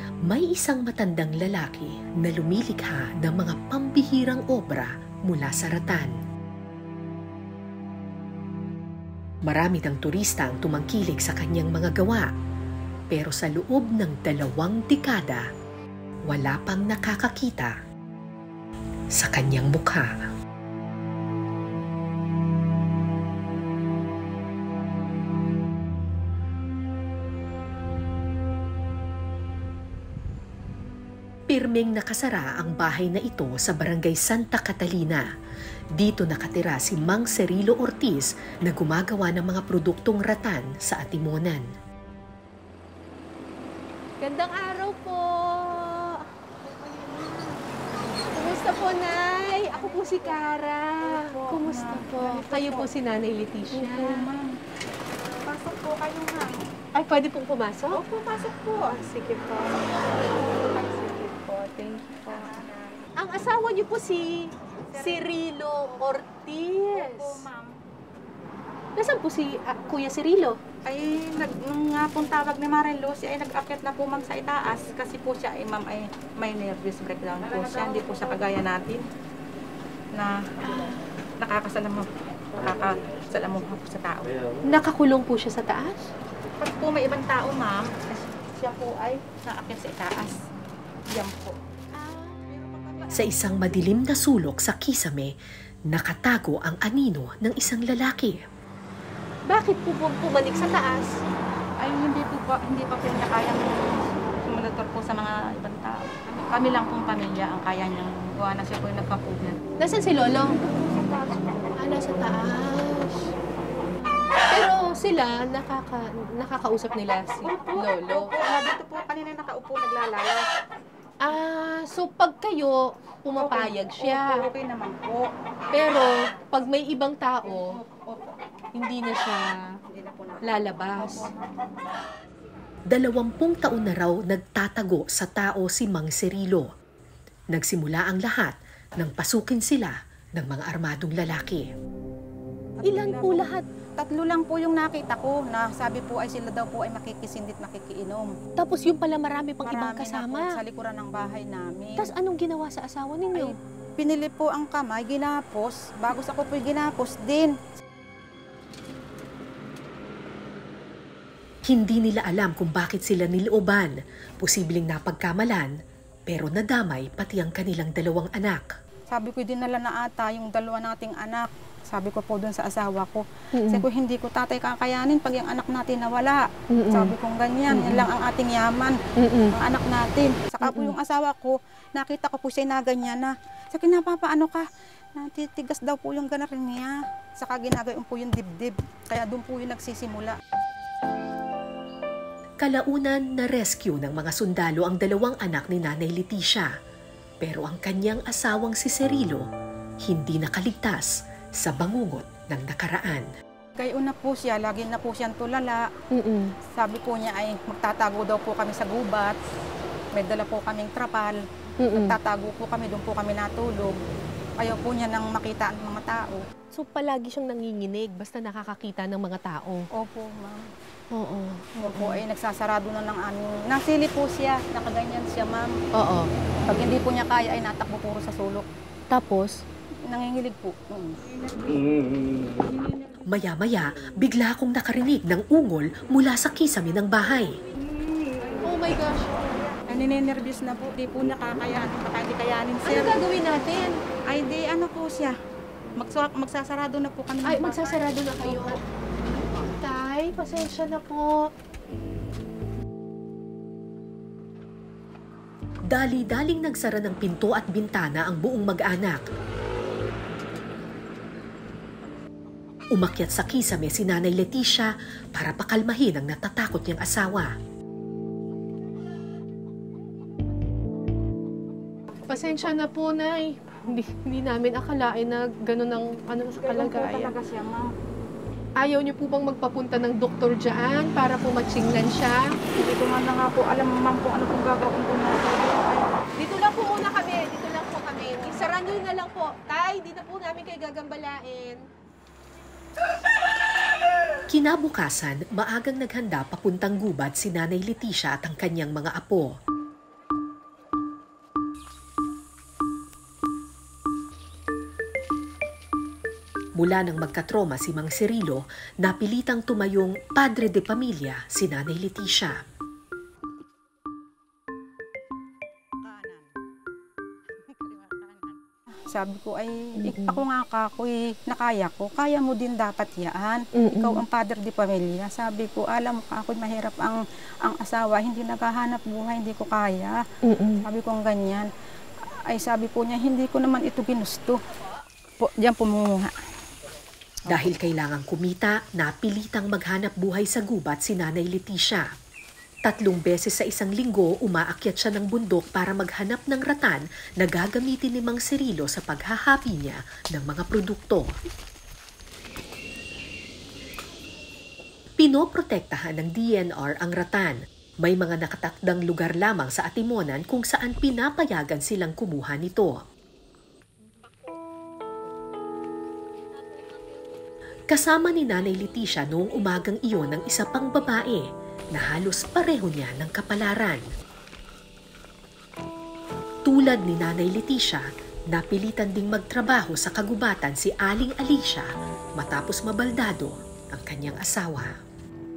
may isang matandang lalaki na lumilikha ng mga pambihirang obra mula sa ratan. Marami ng turista ang tumangkilik sa kanyang mga gawa, pero sa loob ng dalawang dekada, wala pang nakakakita sa kanyang mukha. Pirmeng nakasara ang bahay na ito sa barangay Santa Catalina. Dito nakatira si Mang Cerilo Ortiz na gumagawa ng mga produktong ratan sa Atimonan. Gandang araw po. Kumusta po, Nay? Ako po si Kara. Kumusta po? Kayo po si Nanay Leticia. Pasok po kayo, ma'am. Ay, pwede pong pumasok? Opo, pasok po. Sige po. Sige po. Thank you po. Ang asawa niyo po si Cirilo Ortiz. Opo, ma'am. Nasaan po si ah, Kuya Cirilo? Ay, nag, nung nga pong tawag ni Marelo, siya ay nag-akit na po ma'am sa itaas kasi po siya ay ma'am ay may nervous breakdown po siya. Hindi po siya kagaya natin na nakakasalamu nakakasalamu po sa tao. Nakakulong po siya sa taas? Pag po may ibang tao, ma'am, siya po ay naakit sa itaas. Yan po. Sa isang madilim na sulok sa kisame, nakatago ang anino ng isang lalaki. Bakit po po pumanik sa taas? Ay, hindi po pa, hindi pa po niya kayang sumulator po sa mga ibang tao. Kami, lang pong pamilya ang kaya niyang gawa na siya po yung nagkapunan. Nasaan si Lolo? Ah, nasa taas. Pero sila, nakaka, nakakausap nila si Lolo. Opo, ah, dito po kanina nakaupo naglalala. Ah, so pag kayo, pumapayag siya. Opo, okay naman po. Pero pag may ibang tao, hindi na siya lalabas. Dalawampung taon na raw nagtatago sa tao si Mang Cirilo. Nagsimula ang lahat nang pasukin sila ng mga armadong lalaki. Ilan po lahat? Tatlo lang po yung nakita ko na sabi po ay sila daw po ay makikisindit makikiinom. Tapos yung pala marami pang ibang Marami na po kasama. sa likuran ng bahay namin. Tapos anong ginawa sa asawa ninyo? Ay, pinili po ang kamay, ginapos. Bago sa ko po ginapos din. Hindi nila alam kung bakit sila nilooban, posibleng napagkamalan, pero nadamay pati ang kanilang dalawang anak. Sabi ko, dinala na ata yung dalawa nating anak. Sabi ko po doon sa asawa ko. Mm-mm. Sabi ko, hindi ko tatay kakayanin pag yung anak natin nawala. Mm-mm. Sabi ko, ganyan, yan lang ang ating yaman, Mm-mm. ang anak natin. Saka po Mm-mm. yung asawa ko, nakita ko po siya na ganyan na. Sabi ko, napapaano ka? Natitigas daw po yung ganarin niya. Saka ginagayon po yung dibdib. Kaya doon po yung nagsisimula. Kalaunan na rescue ng mga sundalo ang dalawang anak ni Nanay Leticia. Pero ang kanyang asawang si Cirilo hindi nakaligtas sa bangungot ng nakaraan. Kaya una po siya, lagi na po siyang tulala. Mm-mm. Sabi po niya ay magtatago daw po kami sa gubat. May dala po kaming trapal. Mm-mm. Tatago po kami, doon po kami natulog. Ayaw po niya nang makita ang mga tao. So palagi siyang nanginginig basta nakakakita ng mga tao. Opo, ma'am. Oo. Opo, ay nagsasarado na ng aming... Nasili po siya, nakaganyan siya, ma'am. Oo. Pag hindi po niya kaya, ay natakbo puro sa sulok. Tapos, Nangingilig po. Mm. Maya-maya, bigla akong nakarinig ng ungol mula sa kisame ng bahay. oh my gosh, ninenervous na po. Di po nakakayanin. Baka hindi kayanin, ano sir. gagawin natin? Ay, di ano po siya. Magsa- magsasarado na po kami. ng Ay, bahay. magsasarado na kayo. Tay, pasensya na po. Dali-daling nagsara ng pinto at bintana ang buong mag-anak. Umakyat sa kisame si Nanay Leticia para pakalmahin ang natatakot niyang asawa. Pasensya na po, Nay. Hindi, hindi namin akalain na gano'n ang ano sa Ganun kalagayan. talaga siya, ma'am. Ayaw niyo po bang magpapunta ng doktor dyan para po matsingnan siya? Hindi ko man na nga po alam, ma'am, kung ano pong gagawin ko na. Dito lang po muna kami. Dito lang po kami. Isara niyo na lang po. Tay, dito po namin kayo gagambalain. Kinabukasan, maagang naghanda papuntang gubat si Nanay Leticia at ang kanyang mga apo. Mula nang magkatroma si Mang Cirilo, napilitang tumayong padre de pamilya si Nanay Leticia. Sabi ko ay ik- ako nga ka ako'y nakaya ko. Kaya mo din dapat yan. Mm-mm. Ikaw ang father di pamilya. Sabi ko, alam mo ka ako'y mahirap ang ang asawa, hindi naghahanap buhay, hindi ko kaya. Mm-mm. Sabi ko ang ganyan. Ay sabi po niya, hindi ko naman ito ginusto. Po, diyan pumunga. Dahil kailangang kumita, napilitang maghanap buhay sa gubat si Nanay Leticia. Tatlong beses sa isang linggo, umaakyat siya ng bundok para maghanap ng ratan na gagamitin ni Mang Cirilo sa paghahapi niya ng mga produkto. Pinoprotektahan ng DNR ang ratan. May mga nakatakdang lugar lamang sa Atimonan kung saan pinapayagan silang kumuha nito. Kasama ni Nanay Leticia noong umagang iyon ng isa pang babae na halos pareho niya ng kapalaran. Tulad ni Nanay Leticia, napilitan ding magtrabaho sa kagubatan si Aling Alicia matapos mabaldado ang kanyang asawa.